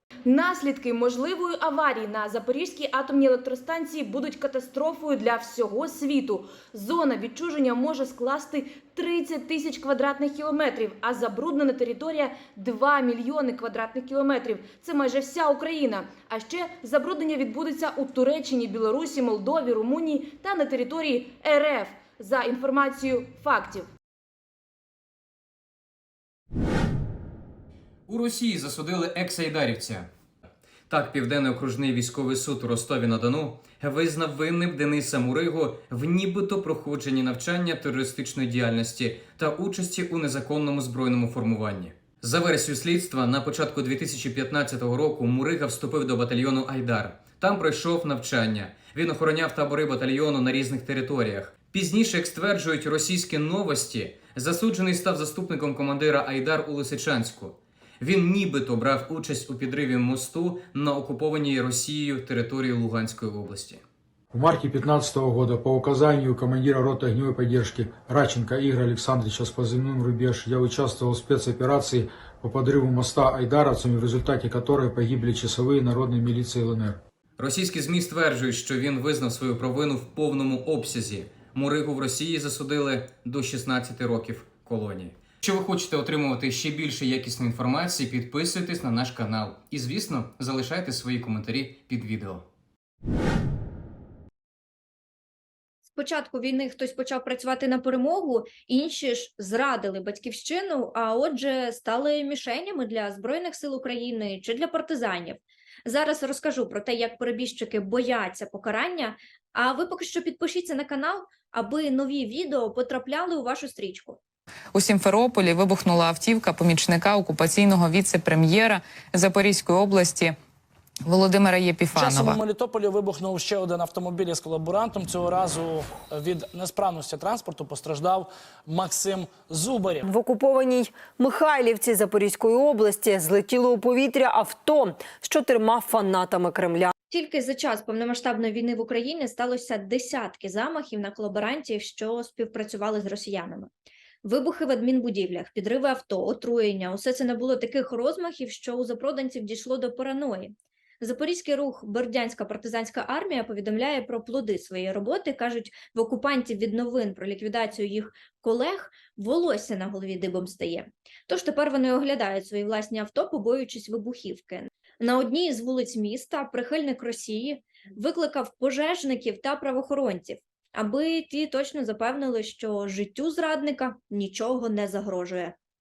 Наслідки можливої аварії на Запорізькій атомній електростанції будуть катастрофою для всього світу. Зона відчуження може скласти 30 тисяч квадратних кілометрів, а забруднена територія 2 мільйони квадратних кілометрів. Це майже вся Україна. А ще забруднення відбудеться у Туреччині, Білорусі, Молдові, Румунії та на території РФ. За інформацією фактів. У Росії засудили екс-айдарівця. Так, Південний окружний військовий суд у Ростові на Дону визнав винним Дениса Муригу в нібито проходженні навчання терористичної діяльності та участі у незаконному збройному формуванні. За версією слідства, на початку 2015 року Мурига вступив до батальйону Айдар. Там пройшов навчання. Він охороняв табори батальйону на різних територіях. Пізніше, як стверджують російські новості, засуджений став заступником командира Айдар у Лисичанську. Він нібито брав участь у підриві мосту на окупованій Росією території Луганської області. В марте 2015 года по указанию командира роты огневой поддержки Раченко Игоря Александровича с позывным «Рубеж» я участвовал в спецоперации по подрыву моста айдаровцами, в результате которой погибли часовые народной милиции ЛНР. Російські ЗМІ стверджують, що він визнав свою провину в повному обсязі. Муригу в Росії засудили до 16 років колонії. Якщо ви хочете отримувати ще більше якісної інформації, підписуйтесь на наш канал і, звісно, залишайте свої коментарі під відео. З початку війни хтось почав працювати на перемогу, інші ж зрадили батьківщину, а отже, стали мішенями для Збройних сил України чи для партизанів. Зараз розкажу про те, як перебіжчики бояться покарання. А ви поки що підпишіться на канал, аби нові відео потрапляли у вашу стрічку. У Сімферополі вибухнула автівка помічника окупаційного віце-прем'єра Запорізької області Володимира Часом у Мелітополі вибухнув ще один автомобіль із колаборантом. Цього разу від несправності транспорту постраждав Максим Зубарів. В окупованій Михайлівці Запорізької області злетіло у повітря авто з чотирма фанатами Кремля. Тільки за час повномасштабної війни в Україні сталося десятки замахів на колаборантів, що співпрацювали з росіянами. Вибухи в адмінбудівлях, підриви авто, отруєння усе це набуло таких розмахів, що у запроданців дійшло до параної. Запорізький рух Бердянська партизанська армія повідомляє про плоди своєї роботи. кажуть, в окупантів від новин про ліквідацію їх колег волосся на голові дибом стає. Тож тепер вони оглядають свої власні авто, побоюючись вибухівки. На одній з вулиць міста прихильник Росії викликав пожежників та правоохоронців, аби ті точно запевнили, що життю зрадника нічого не загрожує.